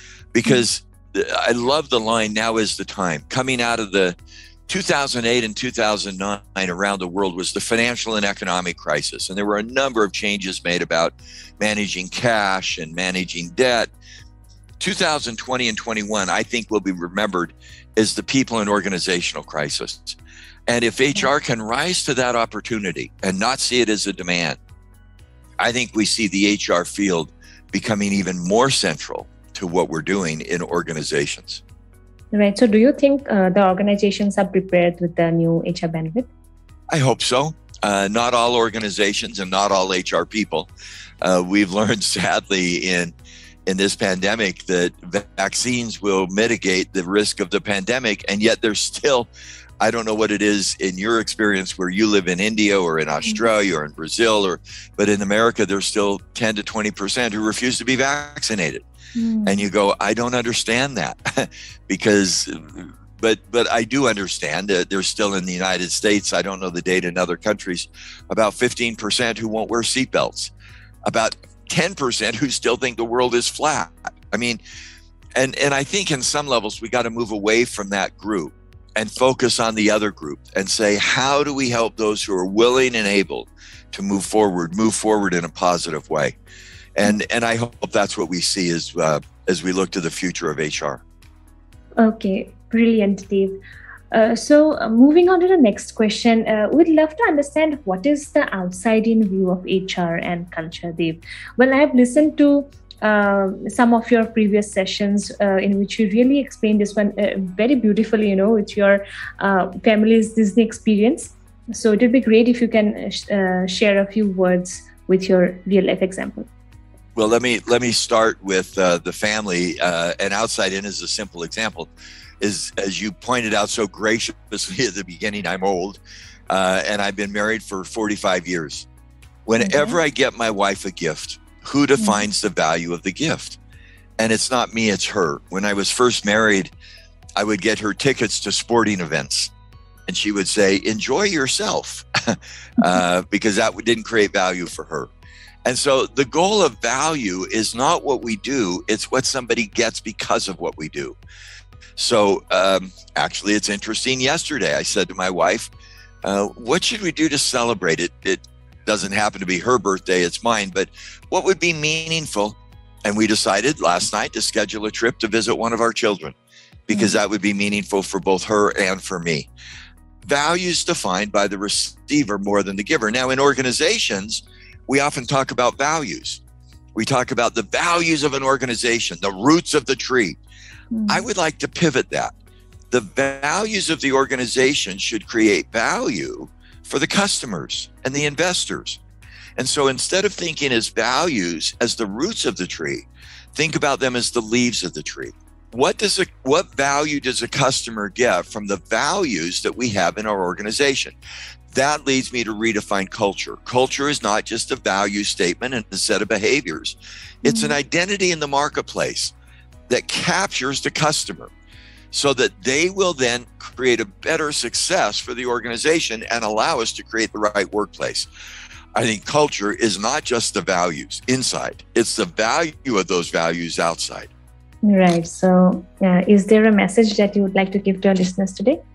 Because. I love the line, now is the time. Coming out of the 2008 and 2009 around the world was the financial and economic crisis. And there were a number of changes made about managing cash and managing debt. 2020 and 21, I think, will be remembered as the people and organizational crisis. And if HR can rise to that opportunity and not see it as a demand, I think we see the HR field becoming even more central to what we're doing in organizations. Right. So, do you think uh, the organizations are prepared with the new HR benefit? I hope so. Uh, not all organizations and not all HR people. Uh, we've learned sadly in in this pandemic that vaccines will mitigate the risk of the pandemic, and yet there's still I don't know what it is in your experience where you live in India or in mm-hmm. Australia or in Brazil or but in America there's still 10 to 20% who refuse to be vaccinated. Mm. And you go, I don't understand that because but but I do understand that there's still in the United States, I don't know the data in other countries, about 15% who won't wear seatbelts. About 10% who still think the world is flat. I mean, and and I think in some levels we got to move away from that group and focus on the other group and say how do we help those who are willing and able to move forward move forward in a positive way? And and i hope that's what we see as uh, as we look to the future of hr okay brilliant dave. Uh, so uh, moving on to the next question uh, we'd love to understand what is the outside in view of hr and culture dave? Well i've listened to uh, some of your previous sessions uh, in which you really explained this one uh, very beautifully, you know, with your uh, family's Disney experience. So it would be great if you can uh, share a few words with your real life example. Well, let me let me start with the family. and outside in is a simple example. Is as you pointed out so graciously at the beginning, I'm old, and I've been married for 45 years. Whenever mm-hmm. I get my wife a gift, who defines the value of the gift? And it's not me, it's her. When I was first married, I would get her tickets to sporting events. And she would say, enjoy yourself, uh, because that didn't create value for her. And so the goal of value is not what we do, it's what somebody gets because of what we do. So um, actually, it's interesting. Yesterday, I said to my wife, uh, what should we do to celebrate it? It doesn't happen to be her birthday, it's mine, but what would be meaningful? And we decided last night to schedule a trip to visit one of our children because mm-hmm. that would be meaningful for both her and for me. Values defined by the receiver more than the giver. Now, in organizations, we often talk about values. We talk about the values of an organization, the roots of the tree. Mm-hmm. I would like to pivot that. The values of the organization should create value for the customers and the investors. And so instead of thinking as values as the roots of the tree, think about them as the leaves of the tree. What does a what value does a customer get from the values that we have in our organization? That leads me to redefine culture. Culture is not just a value statement and a set of behaviors. It's mm-hmm. an identity in the marketplace that captures the customer so that they will then create a better success for the organization and allow us to create the right workplace. I think culture is not just the values inside, it's the value of those values outside. Right. So, uh, is there a message that you would like to give to our listeners today?